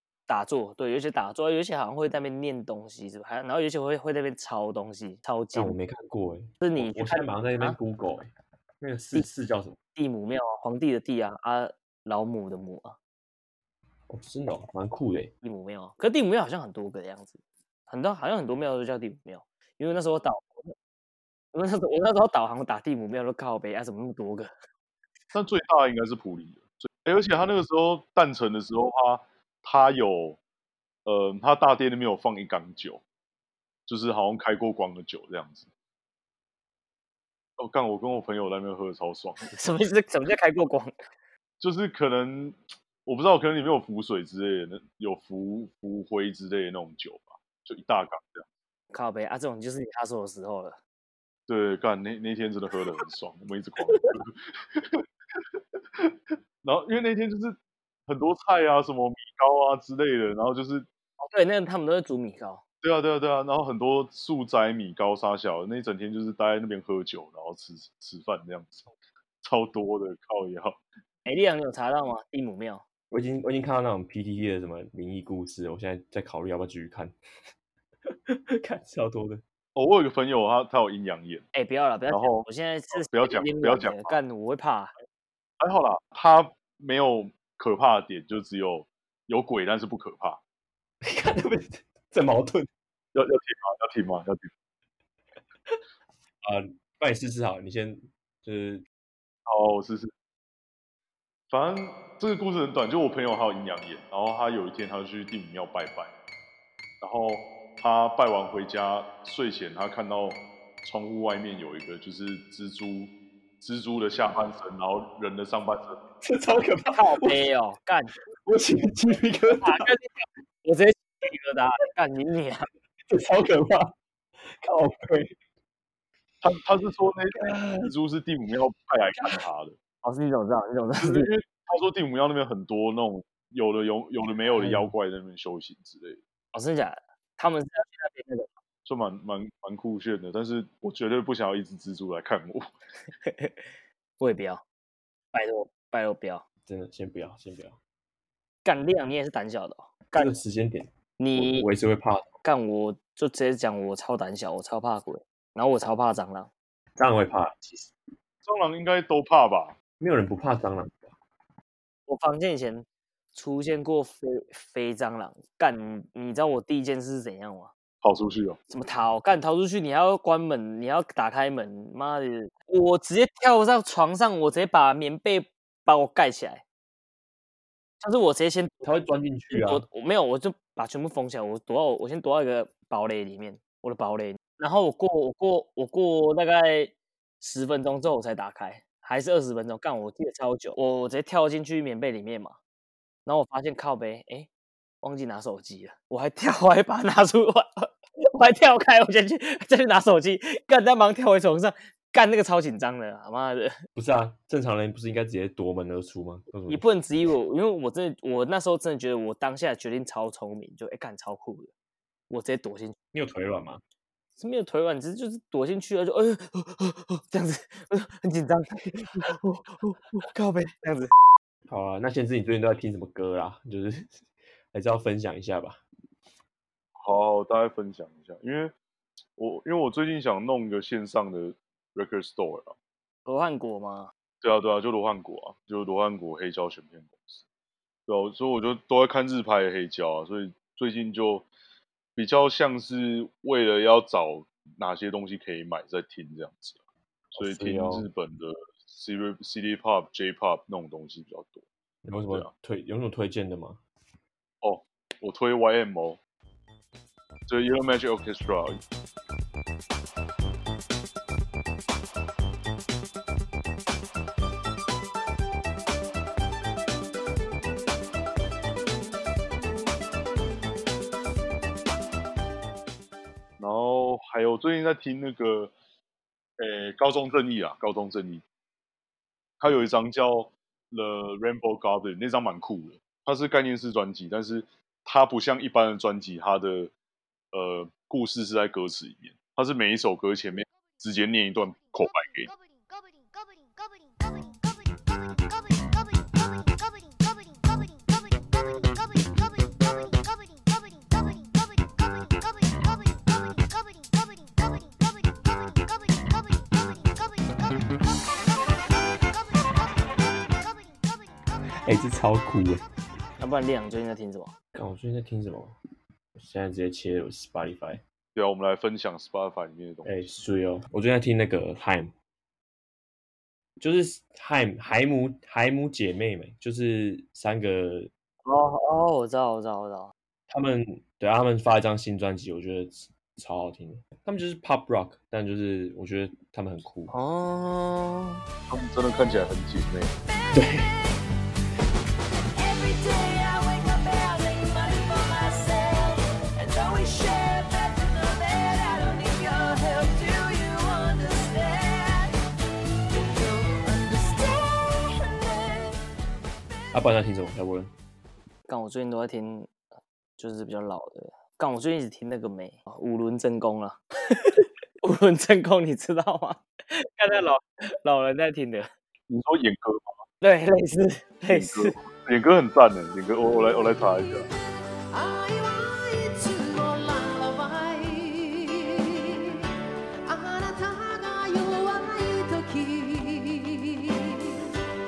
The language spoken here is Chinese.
打坐，对，有些打坐，有些好像会在那边念东西，是吧？还然后有些会会在那边抄东西，抄经但。我没看过哎、是我你去我现在看马上在那边啊 Google 哎、那个寺寺叫什么？地母庙啊，皇帝的帝啊，啊老母的母啊，哦，真的、哦、蛮酷的欸、地母庙啊。可是地母庙好像很多个样子，很多好像很多庙都叫地母庙，因为那时候岛我那时候我那时候导航打地母庙都靠北啊，怎么那么多个？ 但最大应该是普里的，最、诶而且他那个时候诞辰的时候，他他有，呃，他大殿里面有放一缸酒，就是好像开过光的酒这样子。哦，干！我跟我朋友在那边喝的超爽，什么意思？什么叫开过光？就是可能我不知道，可能里面有浮水之类的，有浮浮灰之类的那种酒吧，就一大缸这样。靠北啊，这种就是你他说的时候了。对，干那那天真的喝的很爽，我们一直狂喝。 然后因为那天就是很多菜啊，什么米糕啊之类的，然后就是哦对，那个他们都是煮米糕，对啊对啊对啊，然后很多素斋米糕沙小，那一整天就是待在那边喝酒，然后吃吃饭这样子，超多的靠也好。哎，丽阳你有查到吗？地母庙我已经我已经看到那种 PTT 的什么灵异故事了，我现在在考虑要不要继续看， 看超多的。哦，我有个朋友他他有阴阳眼，哎，不要了，不要然讲，后我现在是不要讲心不要软讲的话欸干我会怕。还好啦，他没有可怕的点，就只有有鬼，但是不可怕。看他们在矛盾要要停吗？要停吗？要停。啊，那你试试好了，你先就是好，我试试。反正这个故事很短，就我朋友还有阴阳眼，然后他有一天他就去地母庙拜拜，然后他拜完回家睡前，他看到窗户外面有一个就是蜘蛛，蜘蛛的下半身，然后人的上半身，这超可怕，靠背哦， 干我起鸡皮疙啊，瘩，跟你讲，我直接鸡皮疙瘩，干你你啊！这超可怕，靠背，他他是说那那只蜘蛛是地母庙派来看他的，老师你怎么知道？你怎么知就道是因为他说地母庙那边很多那种有的有有的没有的妖怪在那边修行之类的。老师讲，他们是要去那边那个，就蛮蛮蛮酷炫的，但是我绝对不想要一只蜘蛛来看我。 我也不要，拜托拜托不要。真的先不要，先不要，干亮你也是胆小的、哦，这个时间点你我我也是会怕的，干我就直接讲我超胆小，我超怕鬼，然后我超怕蟑螂。蟑螂会怕，其实蟑螂应该都怕吧？没有人不怕蟑螂吧，我房间以前出现过飞飞蟑螂，干你知道我第一件事是怎样吗？跑出去哦，怎么逃？干逃出去，你还要关门，你还要打开门，妈的！我直接跳上床上，我直接把棉被把我盖起来，就是我直接先它会钻进去啊，我我没有，我就把全部封起来，我躲到我先躲到一个堡垒里面，我的堡垒。然后我过我过我过大概十分钟之后我才打开，还是二十分钟，干我记得超久。我我直接跳进去棉被里面嘛，然后我发现靠背，哎，忘记拿手机了，我还跳，我还把它拿出来，我还跳开，我先去再去拿手机，干再忙跳回床上。干那个超紧张的啊，妈的！不是啊，正常人不是应该直接夺门而出吗？为什么你不能质疑我，因为我真的，我那时候真的觉得我当下决定超聪明，就哎干、超酷的，我直接躲进去，你有腿软吗？是没有腿软，只是就是躲进去了，就哎、呦哦哦哦这样子，呃很紧张， 我我我靠背这样子。好啊，那先知你最近都在听什么歌啦？就是还是要分享一下吧。好，我大概分享一下，因为我因为我最近想弄一个线上的 record store 啊，罗汉果嘛，对啊对啊，就罗汉果啊，就罗汉果黑胶选片公司，对啊，所以我就都在看日拍的黑胶啊，所以最近就比较像是为了要找哪些东西可以买在听这样子啊、所以是听哦日本的 CD CD pop J pop 那种东西比较多。有什对啊么推、有什么推荐的吗？我推 YMO，这 Yellow Magic Orchestra，然后还有最近在听那个，呃、高中正义啊，高中正义，它有一张叫《The Rainbow Goblin》，那张蛮酷的，它是概念式专辑，但是它不像一般的专辑，它的呃故事是在歌词里面，它是每一首歌前面直接念一段口白给你。哎、这超酷哎！要、不然亮最近在听什么？啊看我最近在听什么？我现在直接切我 Spotify，对啊，我们来分享 Spotify 里面的东西。哎，水哦！我最近在听那个 Heim，就是 Heim 海姆海姆姐妹们，就是三个哦哦，我知道，我知道，我知道。他们对啊，他们发一张新专辑，我觉得超好听的。他们就是 pop rock，但就是我觉得他们很酷。哦，他们真的看起来很姐妹。对， Every day I wake up having money for myself, and though we share bed to know that I don't need your help. Do you understand? Do you understand? 啊，不然要听什么？要不然干我最近都在听，就是比较老的。干我最近一直听那个美啊 五轮真功了，五轮真功你知道吗？ 看那老老人在听的，你说演歌吗？ 对，类似类演似歌，演歌很赞的。演歌，我我来我来查一下。 I want to your lullaby. あなたが弱いとき、